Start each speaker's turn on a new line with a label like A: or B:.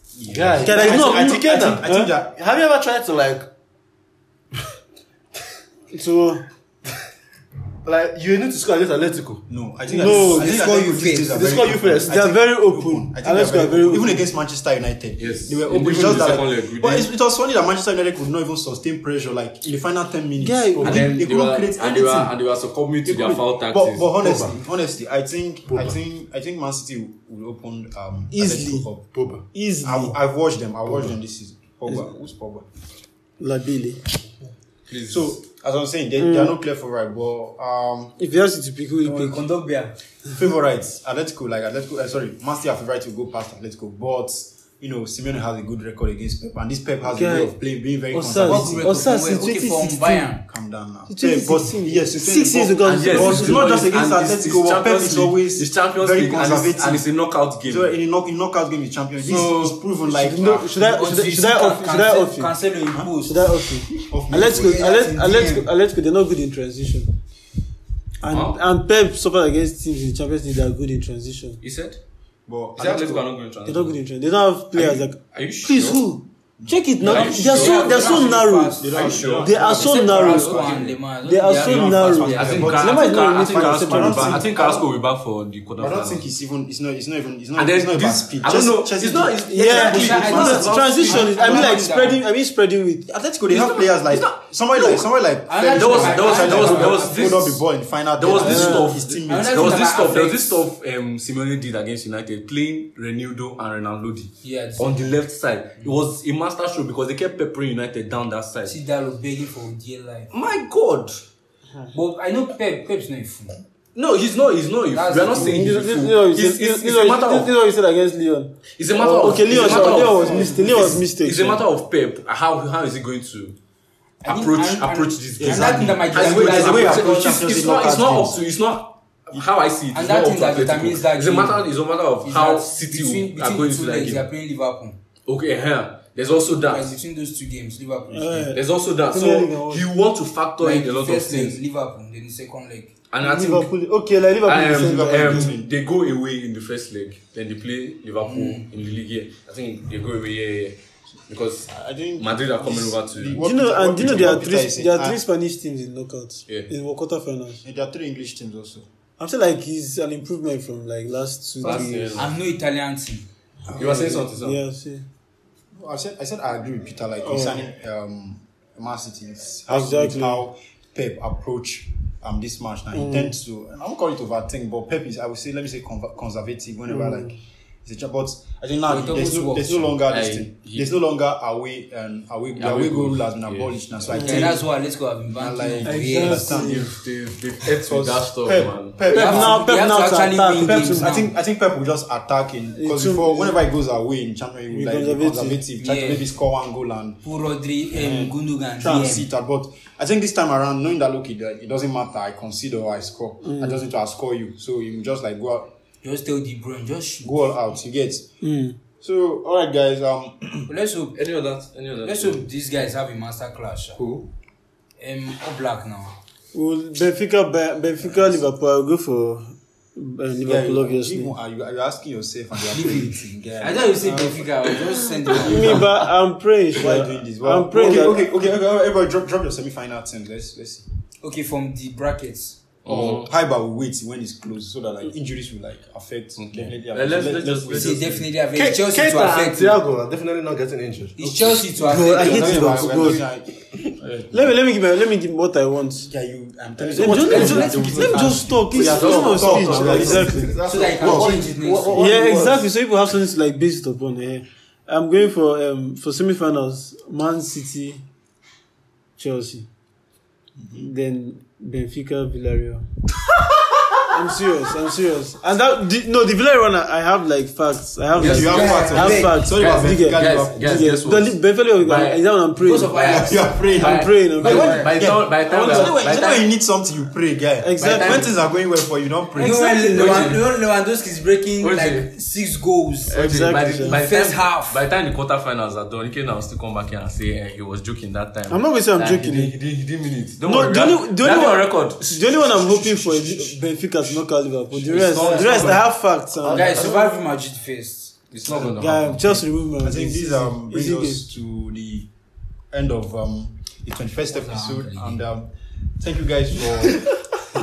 A: Guys,
B: Can I
A: I
B: know?
A: think- I think-
B: Huh?
A: I think-
C: I think that
A: Have you ever tried to like,
B: So
A: like you need to score against Atletico?
C: no, I think
B: No,
C: I think,
B: they
C: I
B: score
C: think
B: you
C: these days
B: first.
C: are very
A: They score you
C: open.
A: first.
C: I
B: they are
C: think-
B: very
C: open.
B: open.
C: I think
B: Atletico
C: they
B: are very
C: Even
B: open.
C: against Manchester United,
D: Yes.
C: they were
D: And
C: open.
D: even
C: It's just
D: in the
C: that,
D: second
C: like,
D: leg, we
C: but
D: did.
C: it's, it was funny that Manchester United could not even sustain pressure, like in the final ten minutes.
B: Yeah,
C: They
B: and
D: And
C: couldn't-
D: then
C: they
D: they
C: couldn't
D: were,
C: create
D: and they were,
C: anything.
D: and they were succumbing to their
C: But-
D: foul
C: but,
D: tactics.
C: but honestly,
A: Pogba.
C: honestly, I think I think I think Man City will open um,
B: Easily.
C: Atletico up.
A: Boba.
B: Easily,
C: I've, I've watched them. I watched them this season. Pogba, who's Pogba?
B: Labili.
D: Please.
C: So as I'm saying, they, they are not clear for right, but um,
B: If you ask you to pick, who you pick?
E: Kondogbia.
C: eh, favorites Atletico, like Atletico. Uh, sorry, Man City are favorite to go past Atletico, but you know, Simeone has a good record against Pep, and this Pep has a
B: Guy.
C: way of playing, being very
B: Osas.
C: conservative.
B: Oh, sir, since
E: okay, from
B: 2016.
E: Bayern.
C: Calm down now.
B: It's 2016.
C: Pep, yes, it's
B: Six years ago,
D: And
B: Yes,
C: But it's
B: it's
C: not
D: always-
C: just against
D: and it's-
C: Atletico.
D: it's
C: but Pep
D: Champions
C: is
D: League.
C: always
D: it's Champions
C: very
D: League and
C: conservative.
D: it's, and it's a knockout game.
C: So eh, in a knock, in knockout game, it's champion. This
D: So-
C: is proven
B: No,
C: like
B: should I should I should I off should I off you?
E: Cancelo imposed.
B: Should I off you?
C: Off me,
B: Atletico
C: bro.
B: Atlet- Atletico Atletico they're not good in transition. And
D: Huh?
B: and Pep suffered against teams in Champions League that are good in transition.
D: You said?
C: But
D: Is that Atletico
C: Atletico-
D: are not going to
B: They're not
D: transfer?
B: good in transition. They don't have players like
D: Are you sure?
B: please who? Check it now.
D: Are
B: They're
D: you
B: so
D: sure?
B: they're so narrow.
E: They
D: Are you sure?
B: They are so
E: Except
B: narrow.
E: Carrasco and Lemar.
B: They are
E: They are
B: so
E: not
B: narrow.
D: I think
C: But
D: Car- I
B: Lemar is
D: think
B: not
D: Car-
B: even
D: I
B: fast.
D: think Carrasco will be back.
C: September.
D: I think Carrasco will be back for the
C: I don't think
D: quarterfinals.
C: he's even. It's not. It's not even. It's not.
D: And
C: it's not
D: then
C: about
D: this,
C: speed.
D: I don't
C: Just-
D: know.
C: just
D: It's not.
C: the-
D: It's,
B: Yeah,
D: exactly.
E: I- I-
D: It's
B: no,
D: about-
B: transition. is- I mean, like
E: It's about-
B: spreading. I mean, spreading with.
C: Atletico, they have players like somebody like somebody like.
E: I like- There was- there was- there was-
D: there was this-
C: Hold up the ball in final.
D: There was
C: third.
D: this
C: Yeah.
D: stuff.
C: His
E: I
C: teammates.
E: like-
D: There was
E: that
D: this stuff. There was
E: affects-
D: this stuff. Um, Simeone did against United, playing Renildo and Renaldo
E: Yeah, it's-
D: on the left side. It was a master show because they kept peppering United down that side.
E: See Dalo begging for dear life.
D: My God.
E: But I know Pep. Pep's not a fool.
D: No, he's not. He's not.
E: That's
D: we are not
E: the-
B: You
D: saying he's
B: know, you
D: a fool.
B: know, you
D: It's-
B: said- you
D: it's- it's
B: know,
D: a
B: you
D: matter
B: said-
D: of
B: you know, you said against Leon.
D: It's a matter of
B: okay, Leon
D: it's a matter
B: Leon
D: of-
B: was mistake- Leon was mistake,
D: It's a
B: yeah.
D: matter of Pep. How how is he going to
E: I think-
D: approach
E: and- and-
D: approach this game?
E: And that thing that might
D: As
C: There's a way-
D: well as
C: there's a way
D: approach-
C: approach
D: it's-
C: Champions
D: it's
C: League
D: not. It's
C: knockout
D: not
C: games.
D: up to. It's not. How I see it,
E: And
D: it's
E: that
D: not up
E: thing
D: to
E: that determines that
D: Atletico. It's a
E: game
D: matter. It's a matter of
E: It's
D: how
E: that
D: City
E: between,
D: are
E: between
D: going
E: the
D: to
E: two
D: that
E: legs, they
D: game.
E: are playing Liverpool.
D: Okay, huh. There's also
E: Like,
D: that.
E: between those two games, Liverpool. is
B: Yeah.
D: There's also that.
B: Premier
D: So
B: League awards.
D: you want to factor
E: like
D: in a
E: the
D: lot of
E: first leg,
D: things,
E: Liverpool, then the second leg.
D: and I think um,
B: Liverpool. Okay, like Liverpool. is saying that.
D: um, they go away in the first leg, then they play Liverpool
E: Mm.
D: in the league. Yeah, I think they go away. Yeah, yeah, yeah. because
C: I think
D: Madrid are coming over to.
C: the-
B: Do you know,
C: what
B: and do you know
C: Peter-
B: there are
C: what
B: three
C: Peter is saying.
B: there are
C: Ah.
B: three Spanish teams in knockouts
D: Yeah.
B: in the quarterfinals.
C: There are three English teams also.
B: I'm saying like he's an improvement from like last two
D: Last
B: three
D: year.
B: years.
E: I'm no Italian team.
D: You were saying something, sir?
B: Yeah, see,
C: I said I said I agree with Peter like concerning um Man City it's
B: Exactly. Mm.
C: how, how Pep approach um this match now. He tends to I won't call it overthink, but Pep is I would say let me say con- conservative whenever
B: Mm.
C: like it's a job. But I think now
E: But it
C: there's
E: always
C: no, there's no
E: works.
C: longer this
D: Like,
C: thing.
D: he-
C: There's no longer away and away the
D: Away
C: away goal
D: goal,
C: rule has been
D: yeah.
C: abolished now. So I
E: Yeah,
C: think
E: that's why let's go. I've been banking
C: like-
E: on
B: Exactly.
E: years.
C: understand.
D: They've they've they've ate with that stuff,
C: Pep,
D: man.
C: Pep,
B: Pep
E: have to-
B: now
E: we
B: Pep
E: have
B: now
E: to
B: to
E: actually win
B: attack. Pep
E: games
B: to
C: I
E: now.
C: think I think Pep will just attack in because
B: It
C: before
B: will-
C: whenever he goes away in Champions League,
B: Be
C: like be
B: conservative.
C: conservative, try to
E: Yeah.
C: maybe score one goal and
E: Who Rodri,
D: Mm.
E: um, Gundogan,
C: try and
E: DM.
C: sit out. But I think this time around, knowing that look, it, it doesn't matter. I concede or I score.
B: Mm.
C: I just need to score you. So you just like go out,
E: Just tell De Bruyne, just shoot.
C: go all out. You get.
B: Mm.
C: So all right, guys. Um,
E: But let's hope.
D: Any of that? Any of that?
E: Let's hope these guys have a master Um, clash. Um,
C: who?
E: Oblak now.
B: Well, Benfica, Be- Benfica, Liverpool. I'll go for uh, Liverpool, obviously.
C: Even,
B: Me,
C: are you are you asking yourself and you're
E: Leave
C: creating,
E: it.
C: guy?
E: I thought you said Benfica. I was just sending. it.
B: but I'm praying.
C: Why
B: sure.
C: are you doing this? Well,
B: I'm praying.
C: okay,
B: that-
C: okay, okay, okay, okay. Everybody, drop, drop your semi-final teams. Let's let's see.
E: Okay, from the brackets.
C: Or Hyper will wait when it's closed so that like injuries will like affect. Definitely affect.
D: Mm. Let's- let's just-
C: wait.
D: let's
E: They
D: just-
E: definitely have
A: Ke-
E: it's Chelsea to
A: Keita and
E: affect.
A: Thiago are definitely not getting injured.
E: It's Chelsea to
B: Bro, I
E: affect.
B: hate
C: We're
B: him.
C: not- we're
B: Good.
C: not doing that.
B: Let me let me give my, let me give what I want.
C: Yeah, you. I'm telling
B: Let me
C: you.
B: just, let me just-
C: What-
B: let me just talk. It's
C: talk,
B: freedom of
C: talk,
B: speech.
C: talk,
B: yeah,
C: talk.
B: Exactly.
E: So that you can change it next time.
B: Yeah, exactly. So people have something to like base it upon. Yeah. I'm going for um for semi-finals. Man City, Chelsea,
C: Mm-hmm.
B: then Benfica, Villarreal. I'm serious. I'm serious. And that the, no, the Villarreal one, I I have like facts. I have like,
D: Yes,
C: you have facts.
B: I have
C: Wait,
B: facts.
C: sorry about
B: You get- you
C: Benfica,
D: guys,
C: Liverpool.
D: guys,
B: get-
D: guess
B: The
D: what?
B: Li- Benfica,
D: By-
B: is that one I'm
E: Because of
B: praying.
E: Ajax.
C: You are praying.
B: I'm praying. I'm
D: By,
B: praying.
D: by, by, time- by, time
C: You know when-
D: we are-
C: you
D: by
C: know when
D: time
C: you need something, you pray, guy.
B: Exactly.
C: When things are going well for you, you don't pray.
E: You know when
B: Exactly.
E: Lewan- you know Lewandowski is breaking
D: What is
E: like
D: it?
E: six goals.
D: Okay, by,
B: Exactly.
D: the, by the
E: First
D: time,
E: half.
D: By the time the quarterfinals are done, Ikena will still come back here and say eh, he was joking that time.
B: I'm not gonna say I'm
D: Nah,
B: joking. eh?
D: He didn't, he didn't, he didn't mean it. Don't
B: No,
D: worry.
B: the only- the
D: we have
B: only
D: it on
B: one-
D: record.
B: The only one I'm hoping for is Benfica to knock out Liverpool. The rest,
D: not-
B: the rest, I have facts. and-
E: Guys, survive Real Madrid first.
D: It's not gonna
B: Guy,
D: happen.
B: I'm just remember.
C: I think these um, brings
B: easy game.
C: us to the end of um, the 21st episode. And um, thank you guys for